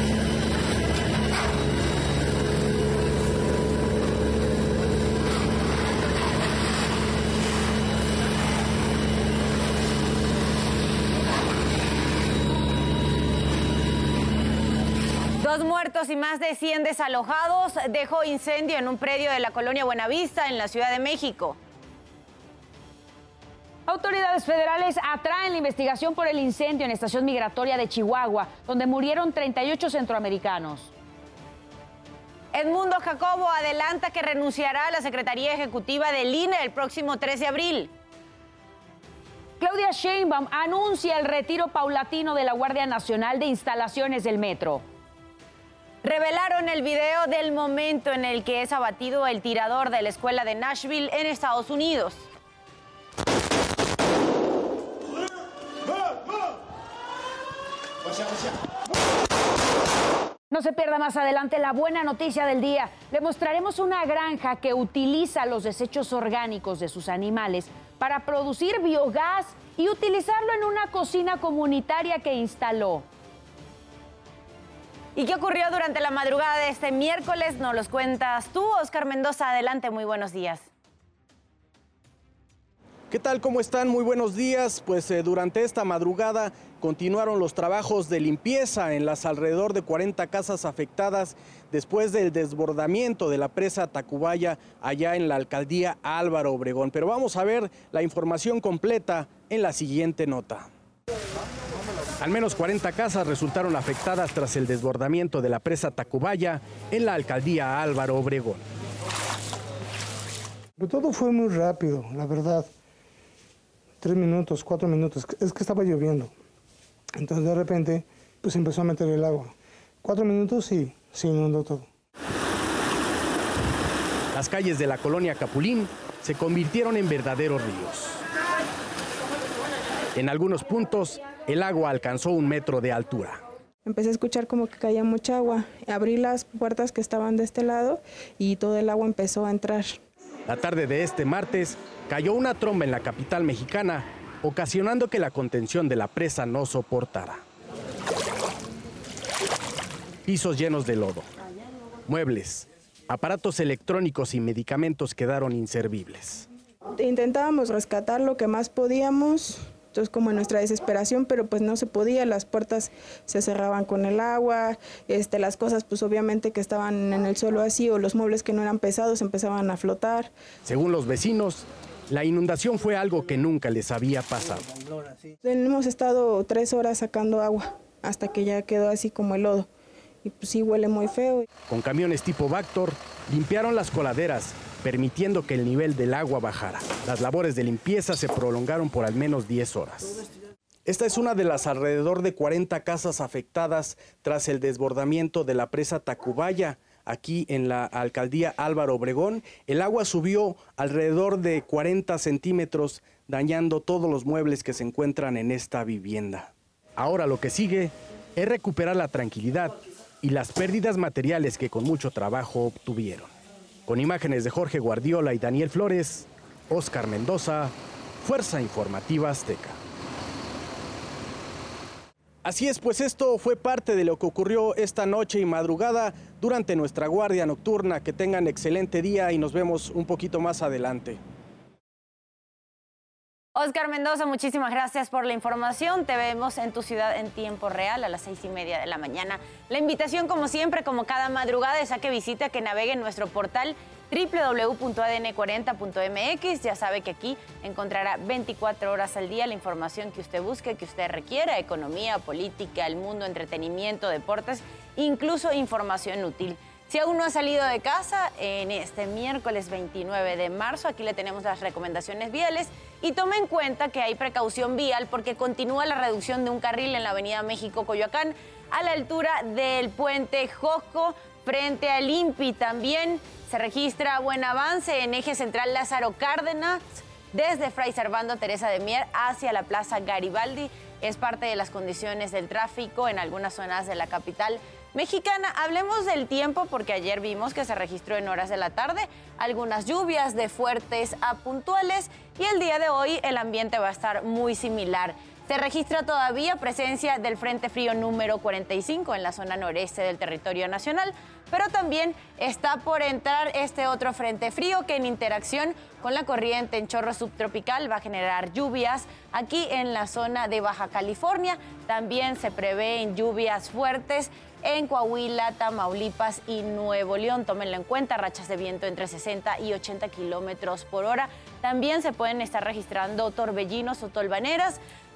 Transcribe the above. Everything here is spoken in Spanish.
Muertos y más de 100 desalojados dejó incendio en un predio de la colonia Buenavista en la Ciudad de México. Autoridades federales atraen la investigación por el incendio en la estación migratoria de Chihuahua, donde murieron 38 centroamericanos. Edmundo Jacobo adelanta que renunciará a la Secretaría Ejecutiva del INE el próximo 3 de abril. Claudia Sheinbaum anuncia el retiro paulatino de la Guardia Nacional de instalaciones del metro. Revelaron el video del momento en el que es abatido el tirador de la escuela de Nashville en Estados Unidos. No se pierda más adelante la buena noticia del día. Le mostraremos una granja que utiliza los desechos orgánicos de sus animales para producir biogás y utilizarlo en una cocina comunitaria que instaló. ¿Y qué ocurrió durante la madrugada de este miércoles? Nos los cuentas tú, Oscar Mendoza. Adelante, muy buenos días. ¿Qué tal? ¿Cómo están? Muy buenos días. Pues eh, durante esta madrugada continuaron los trabajos de limpieza en las alrededor de 40 casas afectadas después del desbordamiento de la presa Tacubaya allá en la alcaldía Álvaro Obregón. Pero vamos a ver la información completa en la siguiente nota. Al menos 40 casas resultaron afectadas tras el desbordamiento de la presa Tacubaya en la alcaldía Álvaro Obregón. Pero todo fue muy rápido, la verdad. Tres minutos, cuatro minutos. Es que estaba lloviendo. Entonces de repente, pues empezó a meter el agua. Cuatro minutos y se inundó todo. Las calles de la colonia Capulín se convirtieron en verdaderos ríos. En algunos puntos, el agua alcanzó un metro de altura. Empecé a escuchar como que caía mucha agua. Abrí las puertas que estaban de este lado y todo el agua empezó a entrar. La tarde de este martes cayó una tromba en la capital mexicana, ocasionando que la contención de la presa no soportara. Pisos llenos de lodo, muebles, aparatos electrónicos y medicamentos quedaron inservibles. Intentábamos rescatar lo que más podíamos, entonces como en nuestra desesperación, pero pues no se podía, las puertas se cerraban con el agua, este, las cosas pues obviamente que estaban en el suelo así o los muebles que no eran pesados empezaban a flotar. Según los vecinos, la inundación fue algo que nunca les había pasado. Hemos estado tres horas sacando agua hasta que ya quedó así como el lodo y pues sí huele muy feo. Con camiones tipo Vactor limpiaron las coladeras, permitiendo que el nivel del agua bajara. Las labores de limpieza se prolongaron por al menos 10 horas. Esta es una de las alrededor de 40 casas afectadas tras el desbordamiento de la presa Tacubaya. Aquí en la alcaldía Álvaro Obregón, el agua subió alrededor de 40 centímetros, dañando todos los muebles que se encuentran en esta vivienda. Ahora lo que sigue es recuperar la tranquilidad y las pérdidas materiales que con mucho trabajo obtuvieron. Con imágenes de Jorge Guardiola y Daniel Flores, Oscar Mendoza, Fuerza Informativa Azteca. Así es, pues esto fue parte de lo que ocurrió esta noche y madrugada durante nuestra guardia nocturna. Que tengan excelente día y nos vemos un poquito más adelante. Oscar Mendoza, muchísimas gracias por la información. Te vemos en tu ciudad en tiempo real a las seis y media de la mañana. La invitación, como siempre, como cada madrugada, es a que visite, que navegue en nuestro portal www.adn40.mx. Ya sabe que aquí encontrará 24 horas al día la información que usted busque, que usted requiera, economía, política, el mundo, entretenimiento, deportes, incluso información útil. Si aún no ha salido de casa, en este miércoles 29 de marzo, aquí le tenemos las recomendaciones viales y tome en cuenta que hay precaución vial porque continúa la reducción de un carril en la avenida México-Coyoacán a la altura del puente Josco frente al INPI. También se registra buen avance en eje central Lázaro Cárdenas desde Fray Servando Teresa de Mier hacia la Plaza Garibaldi. Es parte de las condiciones del tráfico en algunas zonas de la capital mexicana. Hablemos del tiempo porque ayer vimos que se registró en horas de la tarde algunas lluvias de fuertes a puntuales y el día de hoy el ambiente va a estar muy similar. Se registra todavía presencia del Frente Frío número 45 en la zona noreste del territorio nacional, pero también está por entrar este otro Frente Frío que en interacción con la corriente en chorro subtropical va a generar lluvias aquí en la zona de Baja California. También se prevén lluvias fuertes en Coahuila, Tamaulipas y Nuevo León. Tómenlo en cuenta, rachas de viento entre 60 y 80 kilómetros por hora. También se pueden estar registrando torbellinos o tolvaneras